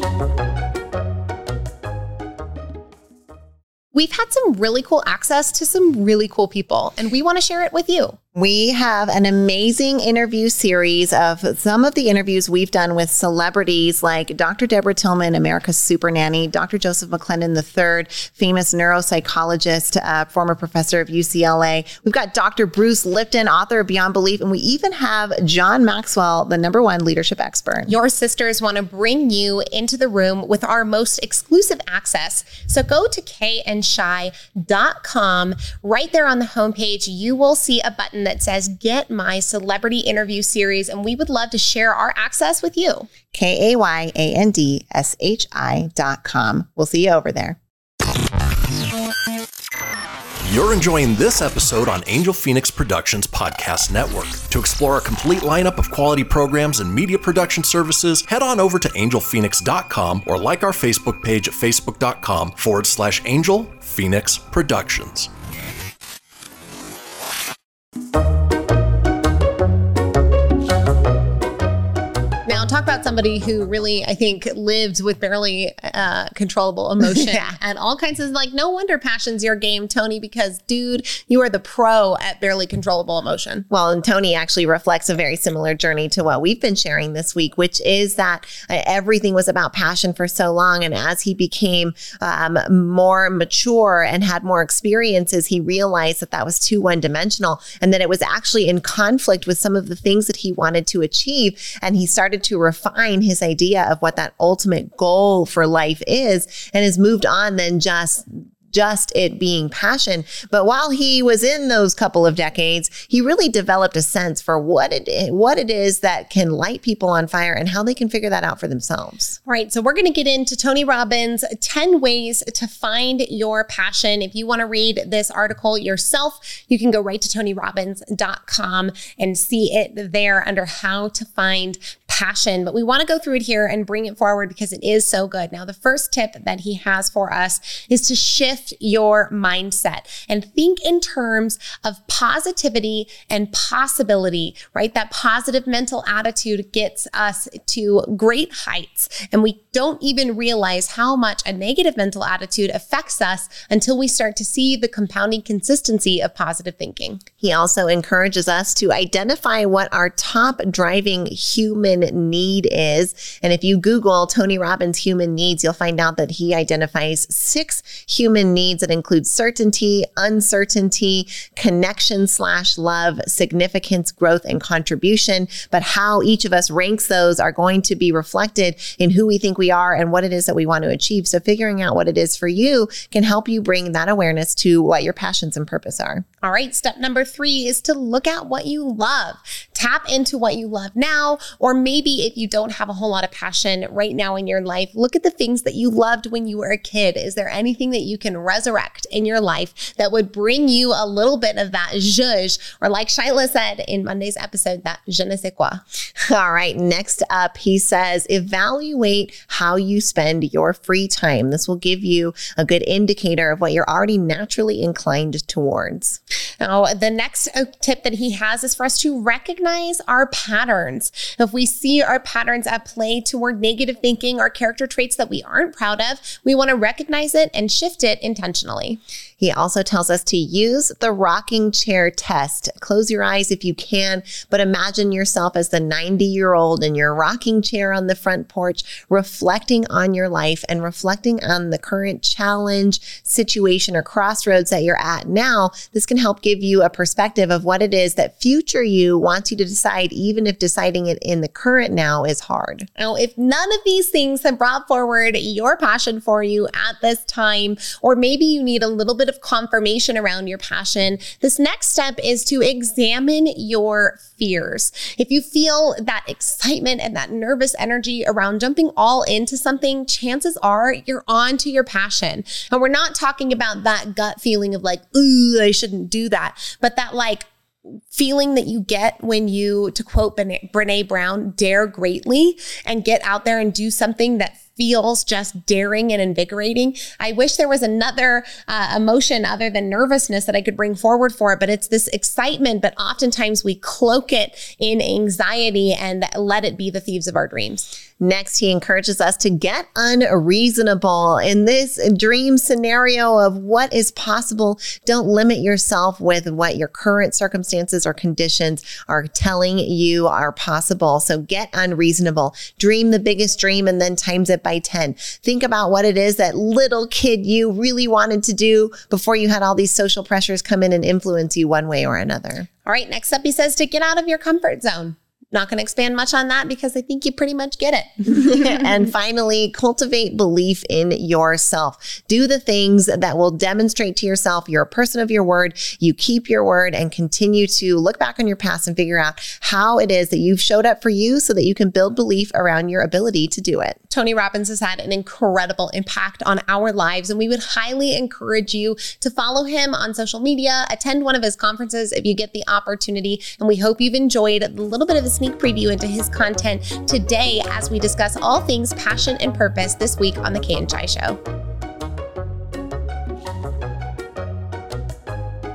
We've had some really cool access to some really cool people, and we want to share it with you. We have an amazing interview series of some of the interviews we've done with celebrities like Dr. Deborah Tillman, America's Super Nanny, Dr. Joseph McClendon III, famous neuropsychologist, uh, former professor of UCLA. We've got Dr. Bruce Lipton, author of Beyond Belief, and we even have John Maxwell, the number one leadership expert. Your sisters want to bring you into the room with our most exclusive access. So go to kayandshi.com. Right there on the homepage, you will see a button that says Get My Celebrity Interview Series, and we would love to share our access with you. K A Y A N D S H I dot com. We'll see you over there. You're enjoying this episode on Angel Fenix Productions Podcast Network. To explore a complete lineup of quality programs and media production services, head on over to angelfenix.com or like our Facebook page at facebook.com forward slash Angel Fenix Productions. Thank you. Talk about somebody who really, I think, lives with barely uh, controllable emotion yeah. and all kinds of like, no wonder passion's your game, Tony, because dude, you are the pro at barely controllable emotion. Well, and Tony actually reflects a very similar journey to what we've been sharing this week, which is that uh, everything was about passion for so long. And as he became um, more mature and had more experiences, he realized that that was too one dimensional and that it was actually in conflict with some of the things that he wanted to achieve. And he started to refine his idea of what that ultimate goal for life is and has moved on than just just it being passion. But while he was in those couple of decades, he really developed a sense for what it what it is that can light people on fire and how they can figure that out for themselves. All right. So we're going to get into Tony Robbins' 10 ways to find your passion. If you want to read this article yourself, you can go right to tonyrobbins.com and see it there under how to find passion. But we want to go through it here and bring it forward because it is so good. Now, the first tip that he has for us is to shift your mindset and think in terms of positivity and possibility, right? That positive mental attitude gets us to great heights. And we don't even realize how much a negative mental attitude affects us until we start to see the compounding consistency of positive thinking. He also encourages us to identify what our top driving human need is. And if you Google Tony Robbins human needs, you'll find out that he identifies six human needs that include certainty, uncertainty, connection slash love, significance, growth, and contribution. But how each of us ranks those are going to be reflected in who we think we are and what it is that we want to achieve. So figuring out what it is for you can help you bring that awareness to what your passions and purpose are. All right. Step number three is to look at what you love. Tap into what you love now, or maybe if you don't have a whole lot of passion right now in your life, look at the things that you loved when you were a kid. Is there anything that you can resurrect in your life that would bring you a little bit of that zhuzh, or like Shyla said in Monday's episode, that je ne sais quoi? All right. Next up, he says, evaluate how you spend your free time. This will give you a good indicator of what you're already naturally inclined towards. Now, the next uh, tip that he has is for us to recognize recognize our patterns. If we see our patterns at play toward negative thinking or character traits that we aren't proud of, we want to recognize it and shift it intentionally. He also tells us to use the rocking chair test. Close your eyes if you can, but imagine yourself as the 90 year old in your rocking chair on the front porch, reflecting on your life and reflecting on the current challenge, situation, or crossroads that you're at now, this can help give you a perspective of what it is that future you wants you to decide, even if deciding it in the current now is hard. Now, if none of these things have brought forward your passion for you at this time, or maybe you need a little bit of confirmation around your passion, this next step is to examine your fears. If you feel that excitement and that nervous energy around jumping all into something, chances are you're on to your passion. And we're not talking about that gut feeling of like, ooh, I shouldn't do that, but that like, feeling that you get when you, to quote Brene Brown, dare greatly and get out there and do something that feels just daring and invigorating. I wish there was another uh, emotion other than nervousness that I could bring forward for it, but it's this excitement. But oftentimes we cloak it in anxiety and let it be the thieves of our dreams. Next, he encourages us to get unreasonable in this dream scenario of what is possible. Don't limit yourself with what your current circumstances or conditions are telling you are possible. So get unreasonable. Dream the biggest dream and then times it by 10. Think about what it is that little kid you really wanted to do before you had all these social pressures come in and influence you one way or another. All right. Next up, he says to get out of your comfort zone. Not going to expand much on that because I think you pretty much get it. and finally, cultivate belief in yourself. Do the things that will demonstrate to yourself you're a person of your word. You keep your word and continue to look back on your past and figure out how it is that you've showed up for you so that you can build belief around your ability to do it. Tony Robbins has had an incredible impact on our lives, and we would highly encourage you to follow him on social media, attend one of his conferences if you get the opportunity. And we hope you've enjoyed a little bit of a sneak preview into his content today as we discuss all things passion and purpose this week on The Kay and Shi Show.